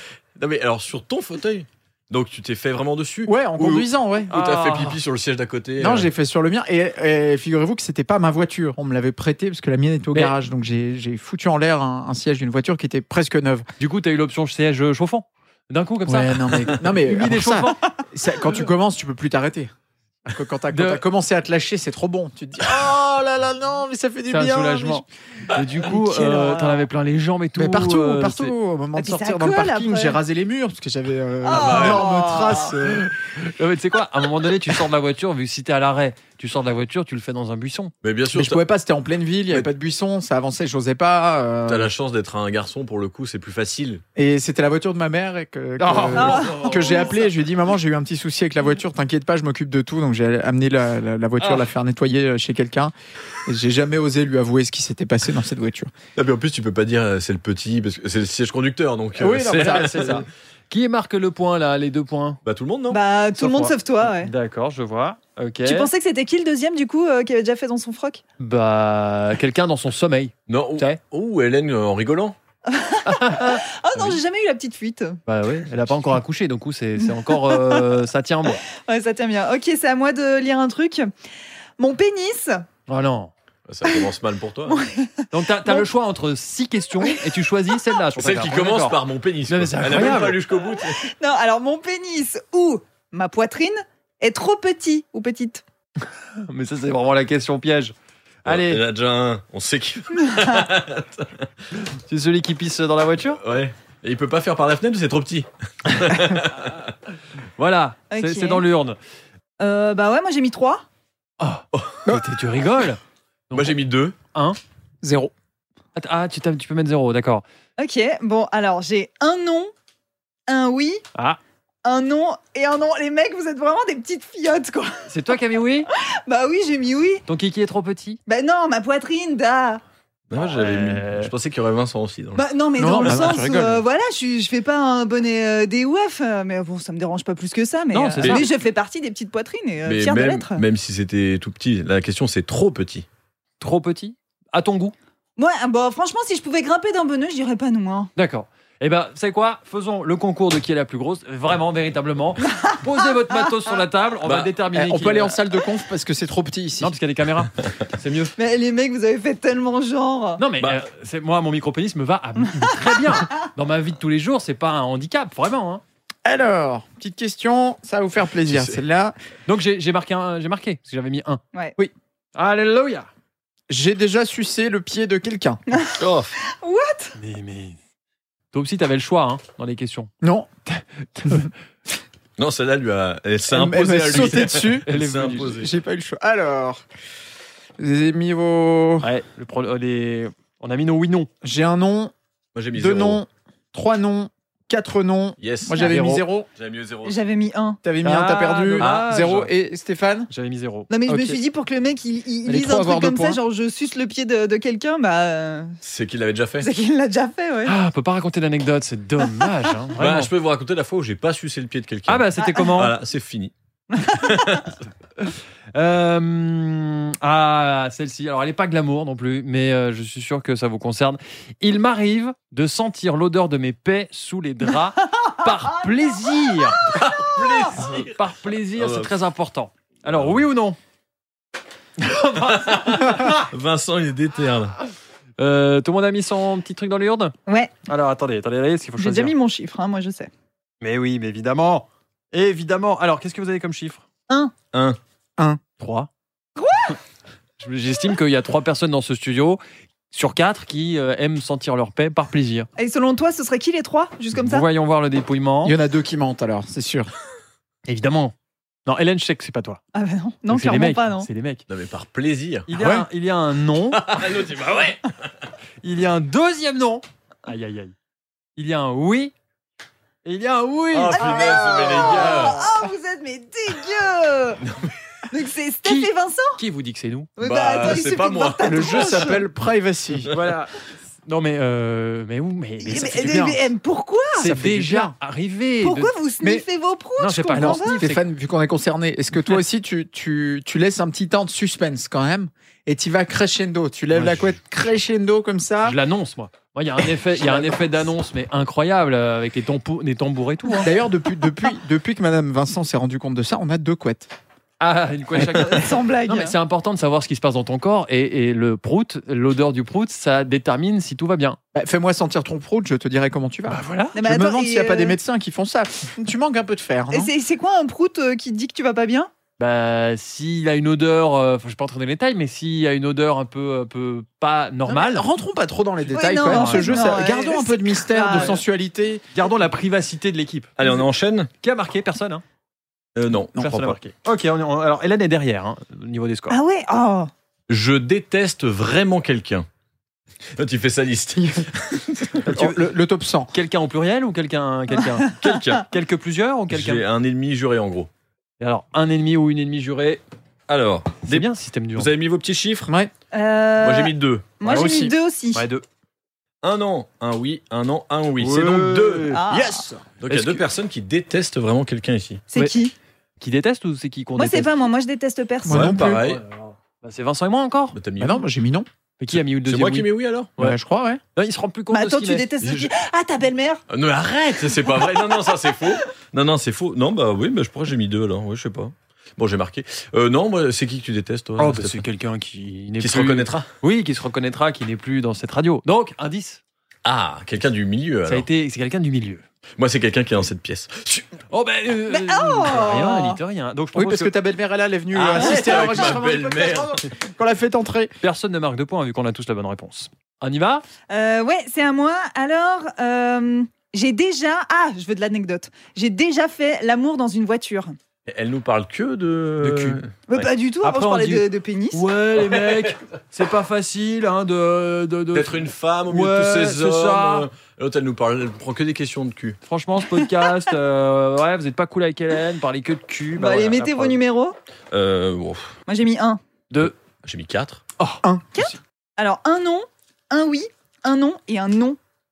Non, mais alors, sur ton fauteuil, donc tu t'es fait vraiment dessus Ouais, en Ou- conduisant, ouais. Ou t'as Ah. fait pipi sur le siège d'à côté Non, euh, j'ai fait sur le mien. Et, et figurez-vous que c'était pas ma voiture. On me l'avait prêtée parce que la mienne était au Mais- garage. Donc j'ai j'ai foutu en l'air un, un siège d'une voiture qui était presque neuve. Du coup, t'as eu l'option siège chauffant. D'un coup, comme ça. Ouais, non mais, non, mais Humide à part et ça, chauffant. ça, quand tu commences, tu peux plus t'arrêter. Parce que Quand t'as quand De- t'as commencé à te lâcher, c'est trop bon. Tu te dis oh là là non mais ça fait du C'est un bien. soulagement. Et du coup, Mais quelle euh, oh horreur. t'en avais plein les jambes et tout. Mais, partout, euh, partout. c'est- Au moment Et de puis ça sortir dans le colle parking, après. j'ai rasé les murs parce que j'avais euh, Ah une énorme bah. trace. euh. Non, mais tu sais quoi, à un moment donné, tu sors de la voiture, vu que si t'es à l'arrêt, tu sors de la voiture, tu le fais dans un buisson. Mais bien sûr, Mais je t'as- pouvais pas. C'était en pleine ville. Il y avait Mais- pas de buisson. Ça avançait. J'osais pas. euh, t'as la chance d'être un garçon, pour le coup, c'est plus facile. Et c'était la voiture de ma mère et que, que- Ah. que j'ai appelé. Je lui ai dit maman, j'ai eu un petit souci avec la voiture. T'inquiète pas, je m'occupe de tout. Donc j'ai amené la, la- la voiture, Ah. la faire nettoyer euh, chez quelqu'un. Et j'ai jamais osé lui avouer ce qui s'était passé dans cette voiture. Ah, mais en plus, tu peux pas dire euh, c'est le petit, parce que c'est le siège conducteur, donc euh, Oui, non, c'est- mais ça- C'est ça. Qui marque le point là, les deux points Bah, tout le monde, non Bah, tout Sauf le monde moi. sauf toi, ouais. D'accord, je vois. Ok. Tu pensais que c'était qui le deuxième, du coup, euh, qui avait déjà fait dans son froc Bah, quelqu'un dans son sommeil. Non, ou, Tu sais ou Hélène euh, en rigolant. Ah non, Oui. j'ai jamais eu la petite fuite. Bah oui, elle a pas encore accouché, donc coup, c'est c'est encore. euh, ça tient moi. Ouais, ça tient bien. Ok, c'est à moi de lire un truc. Mon pénis. Oh non. Ça commence mal pour toi. hein. Donc t'as t'as Bon. le choix entre six questions et tu choisis celle-là. je Celle préfère. qui On est commence d'accord. par mon pénis. Non, quoi. mais c'est Elle a même incroyable. pas lu jusqu'au bout. tu sais. Non, alors mon pénis ou ma poitrine est trop petit ou petite. Mais ça, c'est vraiment la question piège. Allez, Il y en a déjà un. On sait qu'il. c'est celui qui pisse dans la voiture Ouais. Et il peut pas faire par la fenêtre, c'est trop petit. Voilà, Ok. c'est- c'est dans l'urne. Euh, bah ouais, moi j'ai mis 3. Mais t'es- tu rigoles Moi j'ai mis deux. Zéro. Attends, Ah, tu, t'as- tu peux mettre zéro, d'accord. Ok, bon, alors j'ai un non, un oui, Ah. un non et un non. Les mecs, vous êtes vraiment des petites fiottes, quoi. C'est toi qui as mis oui Bah oui, j'ai mis oui. Ton kiki est trop petit Bah non, ma poitrine, da. Non, j'avais Ouais. mis. Je pensais qu'il y aurait Vincent aussi. Dans le- Bah non, mais Non, dans bah le non, tu sens où, rigoles. euh, voilà, je, suis- je fais pas un bonnet euh, des ouf, euh, mais bon, ça me dérange pas plus que ça. Mais, Non, euh, c'est ça. mais je fais partie des petites poitrines et euh, Bah, Mais fière de même, l'être. même si c'était tout petit, la question c'est trop petit. Trop petit À ton goût ah, Moi, bon, franchement, si je pouvais grimper d'un bonnet, je dirais pas non. hein. D'accord. Eh ben, vous savez quoi Faisons le concours de qui est la plus grosse, vraiment, véritablement. Posez votre matos sur la table, on va Bah, déterminer. Eh, on qui peut est aller la- en salle de conf parce que c'est trop petit ici. Non, parce qu'il y a des caméras. C'est mieux. Mais les mecs, vous avez fait tellement genre. Non mais Bah. euh, c'est moi mon micropénis me va à- me- très bien. Dans ma vie de tous les jours, c'est pas un handicap vraiment. hein. Alors, petite question, ça va vous faire plaisir. Tu sais. Celle-là, Donc j'ai j'ai marqué un- j'ai marqué parce que j'avais mis un. Ouais. Oui. Alléluia. j'ai déjà sucé le pied de quelqu'un. Oh, Mais mais toi aussi t'avais le choix hein, dans les questions. Non, non, celle-là lui a, elle s'est elle- imposée elle m'a à lui. sauté dessus. Elle Elle est s'est venue. imposée. J'ai pas eu le choix. Alors, j'ai mis vos. Ouais. Le pro- euh, les- on a mis nos oui non. J'ai un nom, Moi j'ai mis deux zéro. noms, trois noms, quatre noms. Yes. Moi j'avais Zéro. mis zéro. J'avais mis zéro. J'avais mis un. T'avais mis un, t'as Ah, perdu. dommage. Zéro. Et Stéphane J'avais mis zéro. Non mais je Ok. me suis dit pour que le mec il, il Les lise trois un avoir truc comme deux ça, points. genre je suce le pied de, de quelqu'un, bah euh, C'est qu'il l'avait déjà fait. c'est qu'il l'a déjà fait, ouais. Ah, on peut pas raconter d'anecdote, c'est dommage. hein, Bah, vraiment. je peux vous raconter la fois où j'ai pas sucé le pied de quelqu'un. Ah bah c'était comment Voilà, c'est fini. Euh, ah, celle-ci. Alors, elle n'est pas glamour non plus, mais euh, je suis sûr que ça vous concerne. Il m'arrive de sentir l'odeur de mes paix sous les draps par plaisir. Ah Par plaisir. Par plaisir, Ah bah. c'est très important. Alors, oui ou non Vincent, il est déterne. Euh, Tout le monde a mis son petit truc dans l'urne Ouais, Alors, attendez, attendez, attendez, parce qu'il faut j'ai choisir. déjà mis mon chiffre, hein, moi je sais. Mais oui, mais évidemment. Évidemment. Alors, qu'est-ce que vous avez comme chiffre Un. Un. Un. Trois. Quoi J'estime qu'il y a trois personnes dans ce studio sur quatre qui euh, aiment sentir leur paix par plaisir. Et selon toi, ce serait qui les trois Juste comme ça Voyons voir le dépouillement. Il y en a deux qui mentent alors, c'est sûr. Évidemment. Non, Hélène, je sais que c'est pas toi. Ah bah non, non Donc, c'est les clairement mecs. pas, non. C'est les mecs. Non mais par plaisir. Il y, Ah a ouais un, il y a un nom. Ah l'autre, il dit, bah ouais. il y a un deuxième nom. Aïe, aïe, aïe. Il y a un oui. Et il y a un oui. Ah Oh punaise, mais les gars. Oh, vous êtes mais dégueu Donc c'est Steph Qui et Vincent Qui vous dit que c'est nous Ouais, Bah, attends, il c'est suffit pas de moi. voir ta Le jeu tronche. s'appelle Privacy. Voilà. Non, mais, euh, mais où Mais, mais Mais, ça mais- fait du bien. mais- mais pourquoi ça C'est fait du déjà bien. arrivé. de- Pourquoi vous mais- sniffez vos proutes Non, je c'est pas- comprends Alors, grave, Steve, c'est- Stéphane, vu qu'on est concerné, est-ce que toi aussi tu, tu, tu laisses un petit temps de suspense quand même et tu vas crescendo Tu lèves Moi, la je- couette crescendo comme ça Je l'annonce, moi. Moi, il y a un effet, il y a un effet d'annonce, mais incroyable, euh, avec les, tampons- les tambours et tout. hein. D'ailleurs, depuis, depuis, depuis que Madame Vincent s'est rendue compte de ça, on a deux couettes. Ah, une couette chacun. pas. Euh, Sans blague. Non, mais c'est important de savoir ce qui se passe dans ton corps et, et le prout, l'odeur du prout, ça détermine si tout va bien. Bah, Fais-moi sentir ton prout, je te dirai comment tu vas. Bah, voilà. Non, mais je Bah, attends, me demande et, s'il n'y a pas des euh, médecins qui font ça. tu manques un peu de fer. Et non c'est- c'est quoi un prout euh, qui te dit que tu vas pas bien Bah, s'il a une odeur, euh, enfin, je ne vais pas entrer dans les détails, mais s'il a une odeur un peu, un peu pas Non, normale, mais Rentrons pas trop dans les détails non, quand même. en Ce fait, jeu, non, ça- ouais. gardons un peu de mystère, de Ouais. sensualité. gardons la privacité de l'équipe. Allez, on enchaîne Qui a marqué Personne. Hein euh, Non, je Personne crois a pas. marqué. Ok, on est- on- alors Hélène est derrière hein, au niveau des scores. Ah ouais Oh Je déteste vraiment quelqu'un. Là, tu fais sa liste. Oh, le, le top 100. Quelqu'un au pluriel ou quelqu'un quelqu'un Quelqu'un. Quelques plusieurs ou J'ai quelqu'un un ennemi juré en gros. Alors, un ennemi ou une ennemie jurée. Alors, C'est des- bien, système dur. vous avez mis vos petits chiffres Ouais. Euh, Moi j'ai mis deux. Ah, moi, Ouais, j'ai aussi. mis deux aussi. Ouais, deux. Un an, un oui, un non, un oui. Ouais. C'est donc deux. Ah. Yes Donc il y a Est-ce deux que- personnes qui détestent vraiment quelqu'un ici. C'est Ouais. qui Qui déteste ou c'est qui qu'on Moi, c'est déteste pas moi. Moi, je déteste personne. Moi Ouais, non plus. pareil. Bah, c'est Vincent et moi encore. Bah, t'as mis Bah non, moi j'ai mis non. Mais qui a mis le C'est deuxième moi oui qui mets oui alors Ouais. Bah, je crois, ouais. Non, il se rend plus compte Mais de ce attends, Bah, qu'il tu est. détestes Je- qui Ah, ta belle-mère Euh, Non, arrête, c'est pas vrai. Non, non, ça c'est faux. Non, non, c'est faux. Non, bah oui, mais je pourrais j'ai mis deux alors. Oui, je sais pas. Bon, j'ai marqué. Euh, non, moi, c'est qui que tu détestes toi Oh, bah, Stéphane c'est quelqu'un qui n'est Qui se plus- reconnaîtra Oui, qui se reconnaîtra, qui n'est plus dans cette radio. Donc, indice. Ah, quelqu'un du milieu Ça a alors. été, c'est quelqu'un du milieu. Moi, c'est quelqu'un qui est dans cette pièce. Oh bah, ben, euh, Mais- euh, oh rien, elle dit rien. Donc je Oui, propose parce que, que, ta belle-mère, elle, elle est venue euh, Ah, assister à avec l'enregistrement ma du podcast. belle-mère. Qu'on l'a fait entrer. personne ne marque de points vu qu'on a tous la bonne réponse. On y va Euh, ouais, c'est à moi. Alors, euh, j'ai déjà. Ah, je veux de l'anecdote. J'ai déjà fait l'amour dans une voiture. Elle nous parle que de. De cul. Mais Ouais. Pas du tout. Avant, Après, je on parlais dit- de, de pénis. Ouais, les mecs, c'est pas facile hein, de, de, de- D'être une femme au milieu de Ouais, tous ces c'est hommes. ça. euh, L'autre, elle nous parle, elle prend que des questions de cul. Franchement, ce podcast, euh, ouais, vous êtes pas cool avec Hélène, parlez que de cul. Bah, allez, voilà, mettez la vos preuve. numéros. Euh, bon, pff, Moi, j'ai mis un. Deux. j'ai mis 4. Alors, un non, un oui, un non et un non.